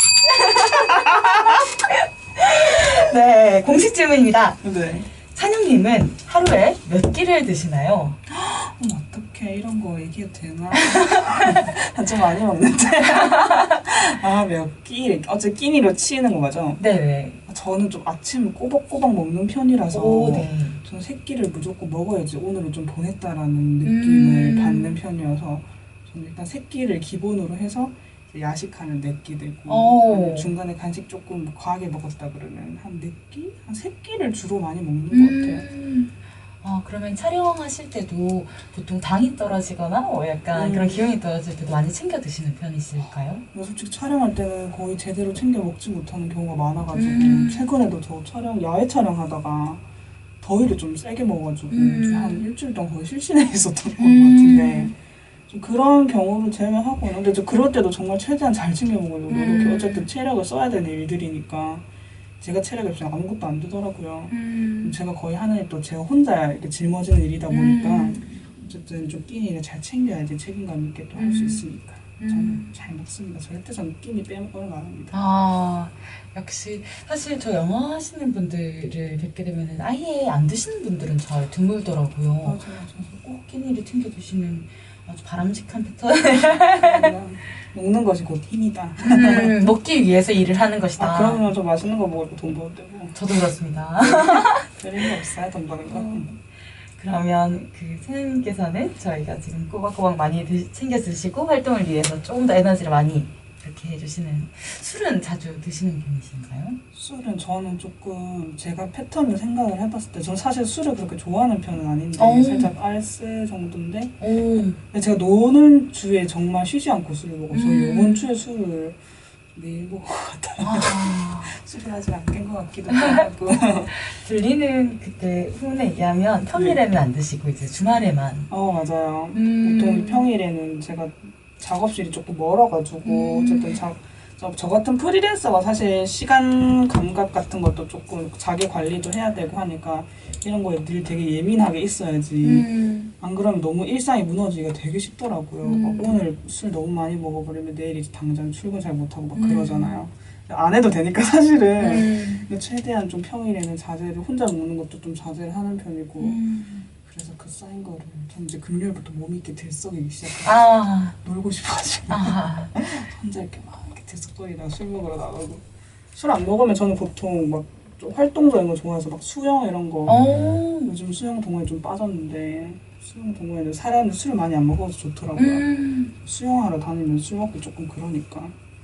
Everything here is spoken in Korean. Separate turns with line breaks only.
네, 공식 질문입니다.
네.
찬영님은 하루에 몇 끼를 드시나요?
어머, 어떡해. 이런 거 얘기해도 되나? 좀 많이 먹는데. 아, 몇 끼? 어째 끼니로 치이는 거 맞아?
네네.
저는 좀 아침을 꼬박꼬박 먹는 편이라서
오, 네.
저는 세 끼를 무조건 먹어야지 오늘을 좀 보냈다라는 느낌을
음.
받는 편이어서 저는 일단 세 끼를 기본으로 해서 야식하는 네끼 되고
오.
아니면 중간에 간식 조금 과하게 먹었다 그러면 한 네 끼? 한 세 끼를 주로 많이 먹는 것 같아요.
음. 아, 그러면 촬영하실 때도 보통 당이 떨어지거나 뭐 약간
음.
그런 기운이 떨어질 때도 많이 챙겨 드시는 편이실까요?
근데 솔직히 촬영할 때는 거의 제대로 챙겨 먹지 못하는 경우가 많아가지고
음.
최근에도 저 촬영 야외 촬영하다가 더위를 좀 세게 먹어가지고
음.
좀한 일주일 동안 거의 실신에 있었던 것 같은데 좀 그런 경우를 제외하고 근데 저 그럴 때도 정말 최대한 잘 챙겨 먹으려고
음.
노력해 어쨌든 체력을 써야 되는 일들이니까 제가 체력이 없으면 아무것도 안 되더라고요
음.
제가 거의 하는 일또 제가 혼자 이렇게 짊어지는 일이다 보니까
음.
어쨌든 좀 끼니를 잘 챙겨야지 책임감 있게 또 할수
음.
있으니까
음.
저는 잘 먹습니다. 절대 저는 끼니 빼먹고는 안 합니다.
아, 역시 사실 저 영어 하시는 분들을 뵙게 되면 아예 안 드시는 분들은 잘 드물더라고요.
맞아 맞아.
꼭 끼니를 챙겨 드시는 아주 바람직한 패턴.
먹는 것이 곧 힘이다.
음, 먹기 위해서 일을 하는 것이다.
아 그러면 좀 맛있는 거 먹을 돈 벌어도 되고
저도 그렇습니다.
별의미 없어요 돈 버는 거.
음. 그러면 그 선생님께서는 저희가 지금 꼬박꼬박 많이 드, 챙겨 드시고 활동을 위해서 조금 더 에너지를 많이 이렇게 해주시는 술은 자주 드시는 편이신가요?
술은 저는 조금 제가 패턴을 생각을 해봤을 때 저는 사실 술을 그렇게 좋아하는 편은 아닌데
어.
살짝 알스 정도인데
오,
제가 노는 주에 정말 쉬지 않고 술을. 저는
음.
이번 주에 술을 매일 것 같아요.
아,
술을 아직 안 깬 것 같기도 하고.
들리는 그때 후문에 얘기하면 평일에는 안 드시고 이제 주말에만.
어 맞아요.
음.
보통 평일에는 제가 작업실이 조금 멀어가지고
음.
어쨌든 자, 저, 저 같은 프리랜서가 사실 시간 감각 같은 것도 조금 자기 관리도 해야 되고 하니까 이런 거에 늘 되게 예민하게 있어야지
음.
안 그러면 너무 일상이 무너지기가 되게 쉽더라고요
음.
막 오늘 술 너무 많이 먹어버리면 내일 이제 당장 출근 잘 못하고 막
음.
그러잖아요 안 해도 되니까 사실은.
음.
근데 최대한 좀 평일에는 자제를 혼자 먹는 것도 좀 자제를 하는 편이고.
음.
그래서 그 쌓인 거를 전 이제 금요일부터 몸이 이렇게 들썩이기 시작해요
아,
놀고 싶어가지고.
아,
혼자 이렇게 막 이렇게 들썩거리다가 술 먹으러 나가고. 술 안 먹으면 저는 보통 막 좀 활동적인 거 좋아해서 막 수영 이런 거.
오,
요즘 수영 동호회 좀 빠졌는데 수영 동호회는 사람이 술 많이 안 먹어서 좋더라고요.
음.
수영하러 다니면 술 먹기 조금 그러니까